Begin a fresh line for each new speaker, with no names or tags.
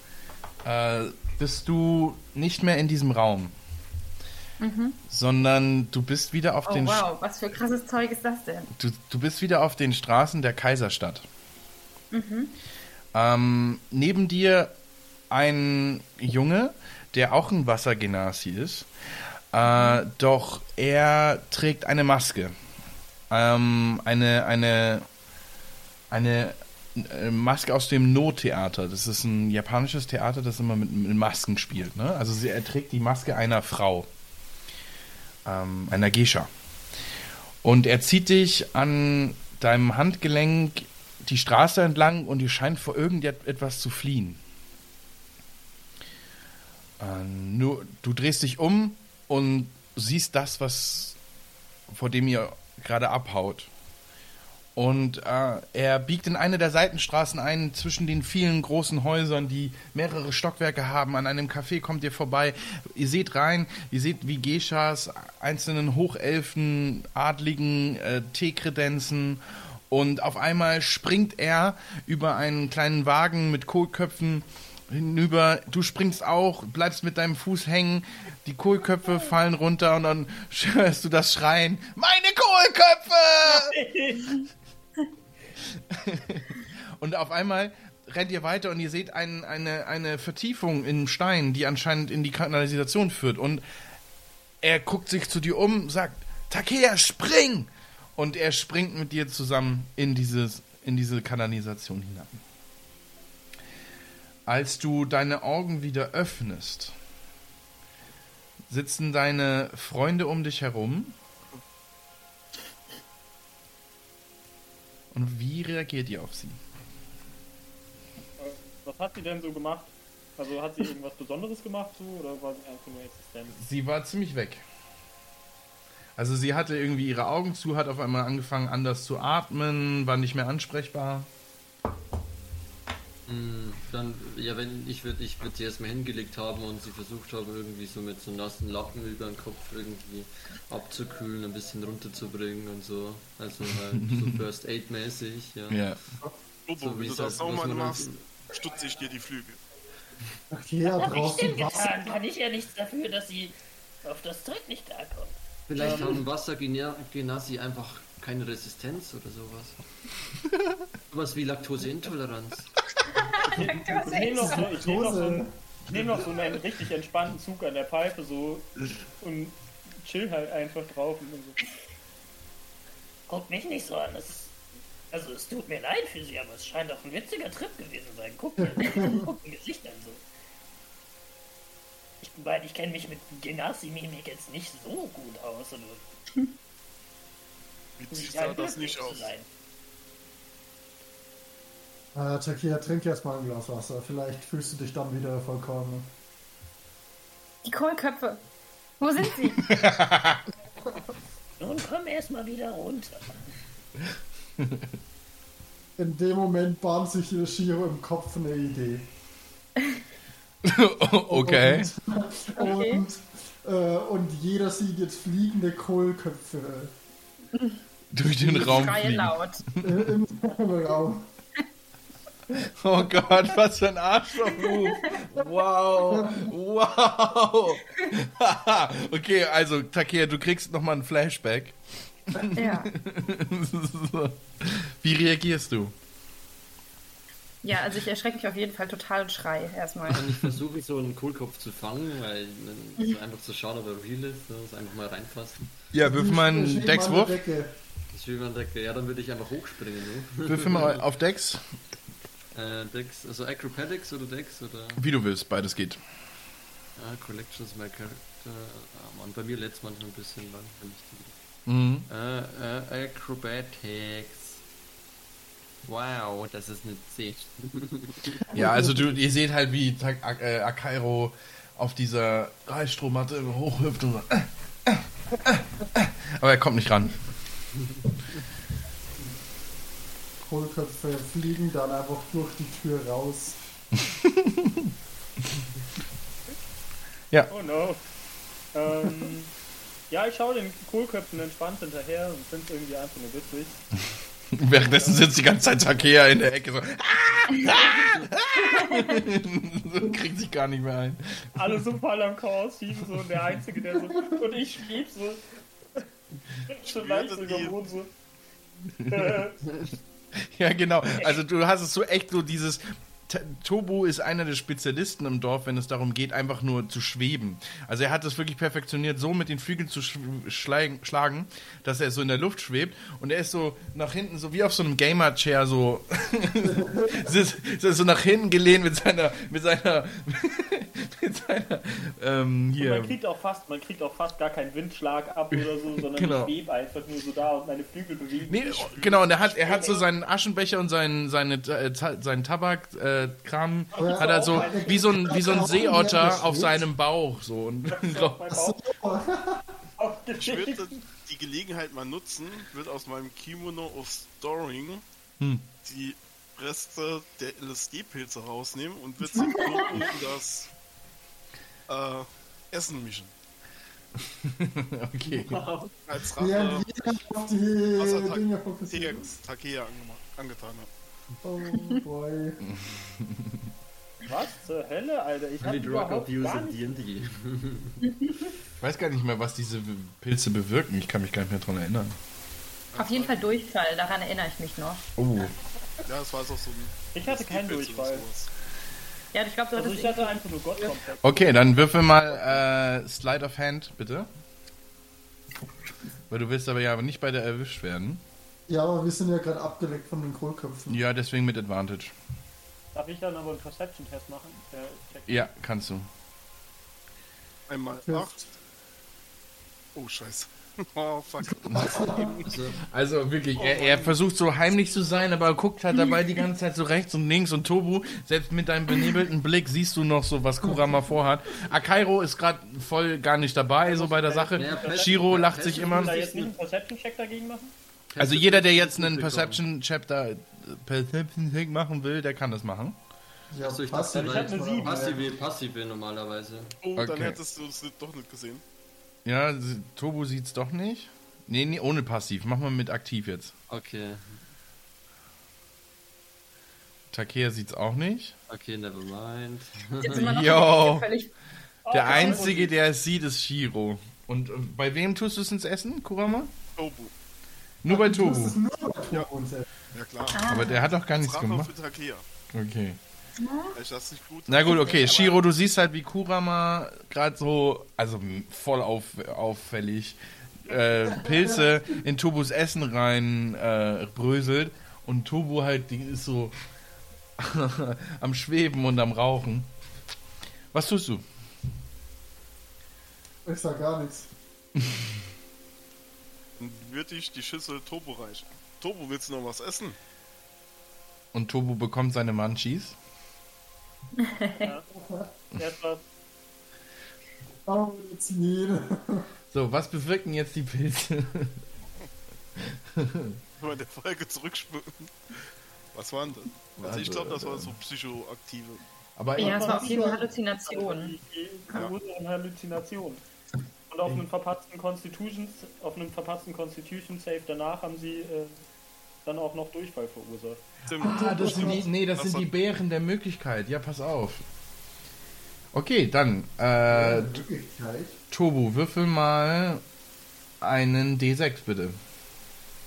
äh, bist du nicht mehr in diesem Raum, sondern du bist wieder auf
Oh
den
wow, was für krasses Zeug ist das denn?
du, du bist wieder auf den Straßen der Kaiserstadt. Ähm, neben dir ein Junge, der auch ein Wassergenasi ist, äh, doch er trägt eine Maske. Ähm, eine, eine, eine äh, Maske aus dem No-Theater. Das ist ein japanisches Theater, das immer mit, mit Masken spielt. Ne? Also sie, er trägt die Maske einer Frau, ähm, einer Geisha. Und er zieht dich an deinem Handgelenk die Straße entlang und ihr scheint vor irgendetwas zu fliehen. Ähm, nur, du drehst dich um und siehst das, was vor dem ihr gerade abhaut. Und äh, er biegt in eine der Seitenstraßen ein, zwischen den vielen großen Häusern, die mehrere Stockwerke haben. An einem Café kommt ihr vorbei. Ihr seht rein, ihr seht wie Geishas, einzelnen Hochelfen, Adligen, äh, Teekredenzen. Und auf einmal springt er über einen kleinen Wagen mit Kohlköpfen hinüber. Du springst auch, bleibst mit deinem Fuß hängen. Die Kohlköpfe fallen runter und dann hörst du das Schreien. Meine Kohlköpfe! Und auf einmal rennt ihr weiter und ihr seht ein, eine, eine Vertiefung im Stein, die anscheinend in die Kanalisation führt. Und er guckt sich zu dir um, sagt, Takea, spring! Und er springt mit dir zusammen in, dieses, in diese Kanalisation hinab. Als du deine Augen wieder öffnest, sitzen deine Freunde um dich herum. Und wie reagiert ihr auf sie?
Was hat sie denn so gemacht? Also hat sie irgendwas Besonderes gemacht so, oder war sie einfach nur existent?
Sie war ziemlich weg. Also sie hatte irgendwie ihre Augen zu, hat auf einmal angefangen anders zu atmen, war nicht mehr ansprechbar.
Mm, Dann, ja, wenn ich würde ich würd sie erstmal hingelegt haben und sie versucht haben, irgendwie so mit so nassen Lappen über den Kopf irgendwie abzukühlen, ein bisschen runterzubringen und so. Also halt so First Aid mäßig, ja.
Ja.
Bobo,
So
wenn
wie
du das auch
was
mal
man
machst, stutze ich dir die Flügel.
Okay, ja,
Hab ich
brauchst
denn
du Wasser.
getan? Kann ich ja nichts dafür, dass sie auf das Zeug nicht klarkommt.
Vielleicht haben Wassergenasi einfach keine Resistenz oder sowas. sowas wie Laktoseintoleranz.
Ich nehme noch, so, ich nehm noch, so,
Dose.
einen- ich nehm noch so einen richtig entspannten Zug an der Pfeife so und chill halt einfach drauf und so.
Guck mich nicht so an. Es, also es tut mir leid für sie, aber es scheint auch ein witziger Trip gewesen sein. Guck mir guck ein Gesicht an so. Ich meine, ich kenne mich mit Genasi-Mimik jetzt nicht so gut aus. Aber
Witzig sah das nicht aus.
sein.
Äh, Takia, trink jetzt mal ein Glas Wasser. Vielleicht fühlst du dich dann wieder vollkommen.
Die Kohlköpfe. Wo sind sie?
Nun komm erstmal wieder runter.
In dem Moment bahnt sich Shiro im Kopf eine Idee.
okay.
Und,
Okay.
und, äh, und jeder sieht jetzt fliegende Kohlköpfe
Durch den Raum
Schreie
fliegen.
laut.
äh, im Raum.
Oh Gott, was für ein Arschloch-Move. Wow. Wow. okay, also, Takea, du kriegst nochmal ein Flashback.
Ja.
Wie reagierst du?
ja, also ich erschrecke mich auf jeden Fall total und schrei erstmal.
Dann ich versuche so einen Kohlkopf zu fangen, weil es ist einfach zu schauen, ob er real ist. Ne? Das einfach mal reinfassen.
Ja, würfel mal einen Deckswurf.
meine Decke.
Ist wie man denkt, ja, dann würde ich einfach hochspringen. Ne?
Würfel mal auf Dex.
Äh, Dex, also Acrobatics oder Dex oder
Wie du willst, beides geht.
ah, Collections my character. Ah, Mann, bei mir letztes Mal ein bisschen lang. wenn ich die-
Mhm.
Äh, äh, Acrobatics. Wow, das ist eine 10.
Ja, also du, ihr seht halt, wie Ak- äh, Akairo auf dieser Reisstrohmatte hochhüpft und so. Äh, äh. Aber er kommt nicht ran.
Kohlköpfe fliegen dann einfach durch die Tür raus.
Oh no. Ähm, ja, ich schaue den Kohlköpfen entspannt hinterher und finde es irgendwie einfach nur witzig.
Währenddessen sitzt die ganze Zeit Takea in der Ecke so. Ah, so kriegt sich gar nicht mehr ein.
Alle so voll am Chaos schieben so und der Einzige, der so. Und ich schrieb so. Schon leicht so
Ja, genau. Also du hast es so echt so dieses. Tobu ist einer der Spezialisten im Dorf, wenn es darum geht, einfach nur zu schweben. Also er hat es wirklich perfektioniert, so mit den Flügeln zu sch schlagen, dass er so in der Luft schwebt und er ist so nach hinten, so wie auf so einem Gamer-Chair, so, so, nach hinten gelehnt mit seiner, mit seiner, mit seiner, ähm,
und
hier.
man kriegt auch fast, man kriegt auch fast gar keinen Windschlag ab oder so, sondern
Genau.
ich schwebe einfach nur so da und meine Flügel bewegen.
Nee, genau, und er hat, er hat so seinen Aschenbecher und seinen, seine, äh, seinen Tabakkram, äh, Kram,
Aber
hat er so, wie so ein, wie so ein Seeotter auf seinem Bauch, so. Und,
Ich würde die Gelegenheit mal nutzen, wird aus meinem Kimono of Storing
Hm.
die Reste der LSD-Pilze rausnehmen und wird sie in das äh, Essen mischen.
okay.
Als
Während
Rache,
auf die
was er
Dinge
Takea, angetan hat.
Oh boy.
Was zur Hölle, Alter? Ich hab
Only drug
überhaupt
abuse
gar
in
nicht...
D&D.
Ich weiß gar nicht mehr, was diese Pilze bewirken. Ich kann mich gar nicht mehr dran erinnern.
Auf jeden Fall Durchfall, daran erinnere ich mich noch.
Oh.
Ja, das war so so ein
Ich hatte keinen Durchfall.
Ja, ich glaube, du
Also ich hatte einfach nur Gottkomplex.
Okay, dann würfel mal äh, Slide of Hand, bitte. Weil du willst aber ja nicht bei der erwischt werden.
Ja, aber wir sind ja gerade abgeleckt von den Kohlköpfen.
Ja, deswegen mit Advantage.
Darf ich dann aber einen Perception-Test machen? Äh.
Ja, kannst du.
Einmal
Ja.
acht. Oh, scheiße. Oh, fuck.
Also,
Also wirklich, er, er versucht so heimlich zu sein, aber guckt halt dabei die ganze Zeit so rechts und links und Tobu, selbst mit deinem benebelten Blick siehst du noch so, was Kurama vorhat. Akairo ist gerade voll gar nicht dabei, so bei der Sache. Shiro lacht sich immer.
da jetzt nicht einen Perception-Check dagegen machen?
Also jeder, der jetzt einen Perception Chapter Perception Check machen will, der kann das machen.
Ja,
Achso, ich
passiv
dachte,
ich hab eine
passive, passive normalerweise.
Oh, dann
Okay.
hättest du es doch nicht gesehen.
Ja, Tobu sieht's doch nicht. Nee, nee, ohne passiv. Machen wir mit aktiv jetzt.
Okay,
Takea sieht's auch nicht.
okay, never mind.
jetzt immer noch
Yo.
völlig
Der
Oh,
einzige, der es sieht, ist Shiro. Und äh, bei wem tust du es ins Essen, Kurama?
Tobu.
Nur bei
Das ist
Tobu.
nur bei Tobu und selbst.
Ja klar.
Aber der hat doch gar nichts gemacht.
für Takea.
Okay.
Gut.
Na gut, okay. Shiro, du siehst halt, wie Kurama gerade so, also voll auf, auffällig, äh, Pilze in Tobus Essen rein äh, bröselt. Und Tobu halt, die ist so am Schweben und am Rauchen. Was tust du?
Ich sag gar nichts.
Dann würde ich die Schüssel Tobu reichen. Tobu, willst du noch was essen?
Und Tobu bekommt seine Munchies.
Erst was.
Oh, jetzt nie.
So, was bewirken jetzt die Pilze?
Wir der Folge zurückspüren. Was waren das? Also ich glaube, das war so psychoaktive.
Aber
Ja, es war auf jeden Fall
die verursachen Halluzinationen. Und auf einem verpatzten Constitution, auf einem verpatzten Constitution Save danach haben sie äh, dann auch noch Durchfall verursacht.
Ah, das sind die, nee, das sind die Bären der Möglichkeit. Ja, pass auf. Okay, dann, äh,
Möglichkeit.
Tobu, würfel mal einen D6, bitte.